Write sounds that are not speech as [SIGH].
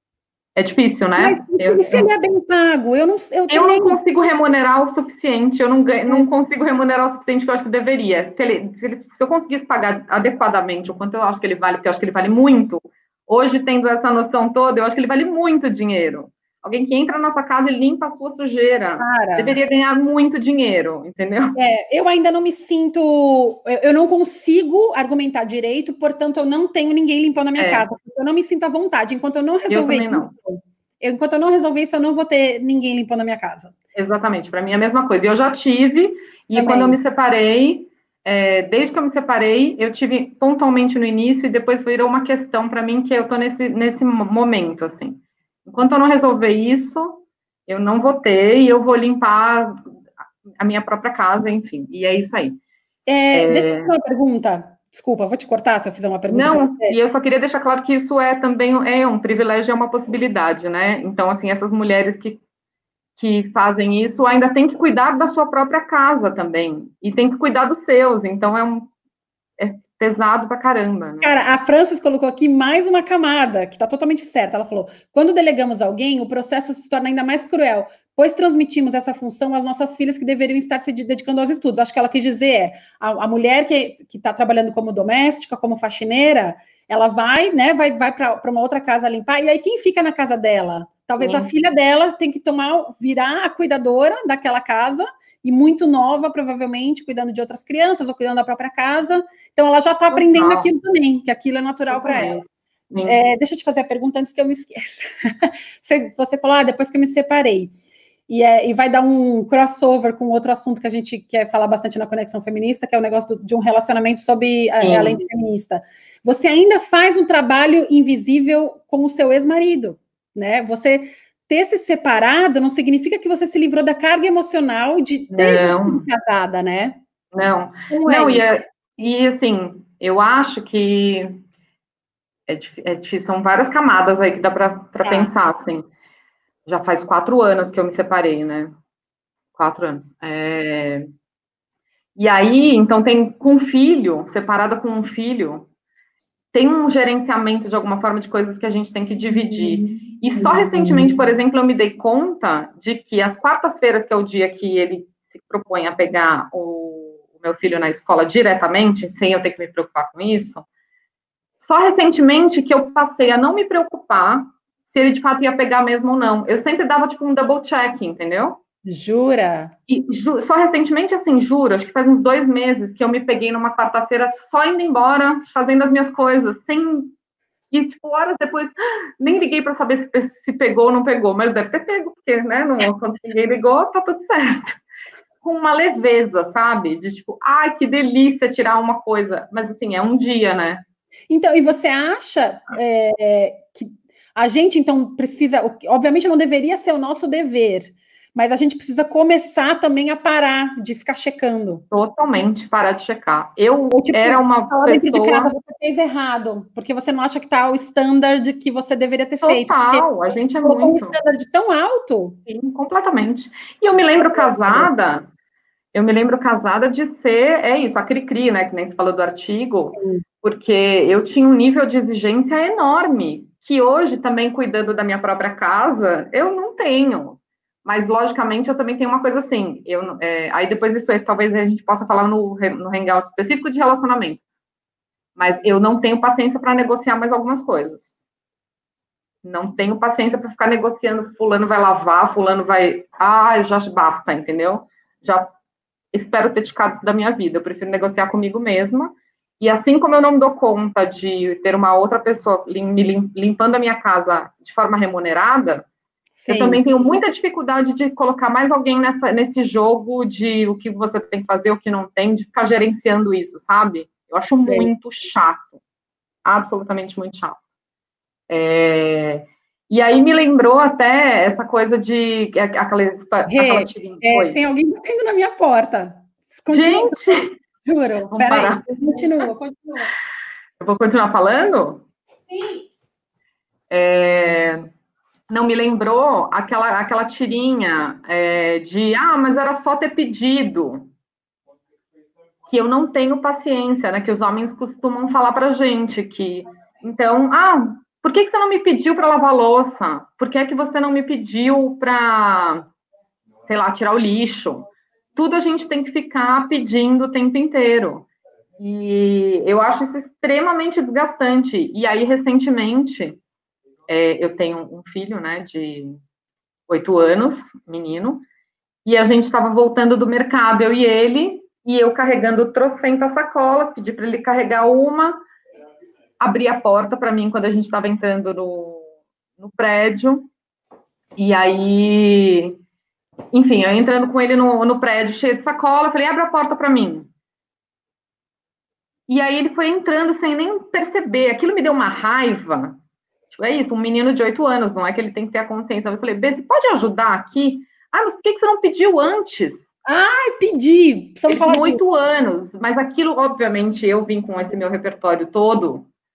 É difícil, né? Mas eu, se ele é bem pago, eu não eu, eu não consigo remunerar o suficiente, eu não, não consigo remunerar o suficiente que eu acho que deveria. Se, ele, se, ele, se eu conseguisse pagar adequadamente o quanto eu acho que ele vale, porque eu acho que ele vale muito, hoje, tendo essa noção toda, eu acho que ele vale muito dinheiro. Alguém que entra na sua casa e limpa a sua sujeira. Cara, deveria ganhar muito dinheiro, entendeu? É, eu ainda não me sinto. Eu não consigo argumentar direito, portanto, eu não tenho ninguém limpando a minha é. casa. Eu não me sinto à vontade. Enquanto eu não resolver eu isso. Não. Eu, enquanto eu não resolver isso, eu não vou ter ninguém limpando a minha casa. Exatamente, para mim é a mesma coisa. Eu já tive, e Também. quando eu me separei, é, desde que eu me separei, eu tive pontualmente no início, e depois virou uma questão para mim que eu tô nesse, nesse momento, assim. Enquanto eu não resolver isso, eu não vou ter e eu vou limpar a minha própria casa, enfim. E é isso aí. É, é... Deixa eu fazer uma pergunta. Desculpa, vou te cortar se eu fizer uma pergunta. Não, e eu só queria deixar claro que isso é também é um privilégio, é uma possibilidade, né? Então, assim, essas mulheres que, que fazem isso ainda têm que cuidar da sua própria casa também. E tem que cuidar dos seus. Então, é um. É, pesado pra caramba. Né? Cara, a Francis colocou aqui mais uma camada, que está totalmente certa. Ela falou: quando delegamos alguém, o processo se torna ainda mais cruel, pois transmitimos essa função às nossas filhas que deveriam estar se dedicando aos estudos. Acho que ela quis dizer é a, a mulher que está trabalhando como doméstica, como faxineira, ela vai, né, vai, vai para uma outra casa limpar, e aí quem fica na casa dela? Talvez a filha dela tem que tomar, virar a cuidadora daquela casa e muito nova, provavelmente, cuidando de outras crianças ou cuidando da própria casa. Então, ela já está aprendendo aquilo também, que aquilo é natural para ela. É, deixa eu te fazer a pergunta antes que eu me esqueça. [LAUGHS] você falou, ah, depois que eu me separei. E, é, e, vai dar um crossover com outro assunto que a gente quer falar bastante na Conexão Feminista, que é o negócio do, de um relacionamento sob a, a lente feminista. Você ainda faz um trabalho invisível com o seu ex-marido, né? Você ter se separado não significa que você se livrou da carga emocional de ter casada, né? Não, não, é? e, é, e assim, eu acho que é, é difícil, são várias camadas aí que dá para é. pensar, assim. Já faz quatro anos que eu me separei, né? Quatro anos. É... E aí, então, tem com filho, separada com um filho, tem um gerenciamento de alguma forma de coisas que a gente tem que dividir. E só recentemente, por exemplo, eu me dei conta de que as quartas-feiras, que é o dia que ele se propõe a pegar o, o meu filho na escola diretamente, sem eu ter que me preocupar com isso, só recentemente que eu passei a não me preocupar se ele de fato ia pegar mesmo ou não. Eu sempre dava tipo um double check, entendeu? Jura? E ju só recentemente, assim, juro, acho que faz uns dois meses que eu me peguei numa quarta-feira só indo embora, fazendo as minhas coisas, sem. E, tipo, horas depois, nem liguei para saber se, se pegou ou não pegou, mas deve ter pego, porque, né, não, quando ninguém ligou, tá tudo certo. Com uma leveza, sabe? De tipo, ai, que delícia tirar uma coisa. Mas, assim, é um dia, né? Então, e você acha é, que a gente, então, precisa. Obviamente, não deveria ser o nosso dever mas a gente precisa começar também a parar de ficar checando. Totalmente parar de checar. Eu Ou, tipo, era uma pessoa... de casa você fez errado, porque você não acha que está o standard que você deveria ter Total, feito. Total, a gente é muito... um standard tão alto. Sim, completamente. E eu me lembro casada, eu me lembro casada de ser, é isso, a cri-cri, né, que nem se falou do artigo, Sim. porque eu tinha um nível de exigência enorme, que hoje também cuidando da minha própria casa, eu não tenho. Mas, logicamente, eu também tenho uma coisa assim. Eu, é, aí depois isso aí, talvez a gente possa falar no, no hangout específico de relacionamento. Mas eu não tenho paciência para negociar mais algumas coisas. Não tenho paciência para ficar negociando, fulano vai lavar, fulano vai. Ah, já basta, entendeu? Já espero ter ticado isso da minha vida. Eu prefiro negociar comigo mesma. E assim como eu não me dou conta de ter uma outra pessoa me limpando a minha casa de forma remunerada, Sim. eu também tenho muita dificuldade de colocar mais alguém nessa, nesse jogo de o que você tem que fazer, o que não tem, de ficar gerenciando isso, sabe? Eu acho Sim. muito chato. Absolutamente muito chato. É, e aí me lembrou até essa coisa de aquela, aquela tirinha. É, tem alguém batendo na minha porta. Continua, Gente! Juro. Peraí, continua, continua. Eu vou continuar falando? Sim. É, não me lembrou aquela, aquela tirinha é, de ah, mas era só ter pedido. Que eu não tenho paciência, né? Que os homens costumam falar pra gente que então, ah, por que, que você não me pediu para lavar louça? Por que, é que você não me pediu para, sei lá, tirar o lixo? Tudo a gente tem que ficar pedindo o tempo inteiro. E eu acho isso extremamente desgastante. E aí, recentemente, é, eu tenho um filho, né, de oito anos, menino, e a gente estava voltando do mercado, eu e ele, e eu carregando trocentas sacolas, pedi para ele carregar uma, abrir a porta para mim quando a gente estava entrando no, no prédio. E aí, enfim, eu entrando com ele no, no prédio cheio de sacola, falei, abre a porta para mim. E aí ele foi entrando sem nem perceber. Aquilo me deu uma raiva. Tipo, é isso, um menino de oito anos, não é que ele tem que ter a consciência. Mas eu falei, Bê, você pode ajudar aqui? Ah, mas por que você não pediu antes? Ah, pedi. São oito anos, mas aquilo, obviamente, eu vim com esse meu repertório todo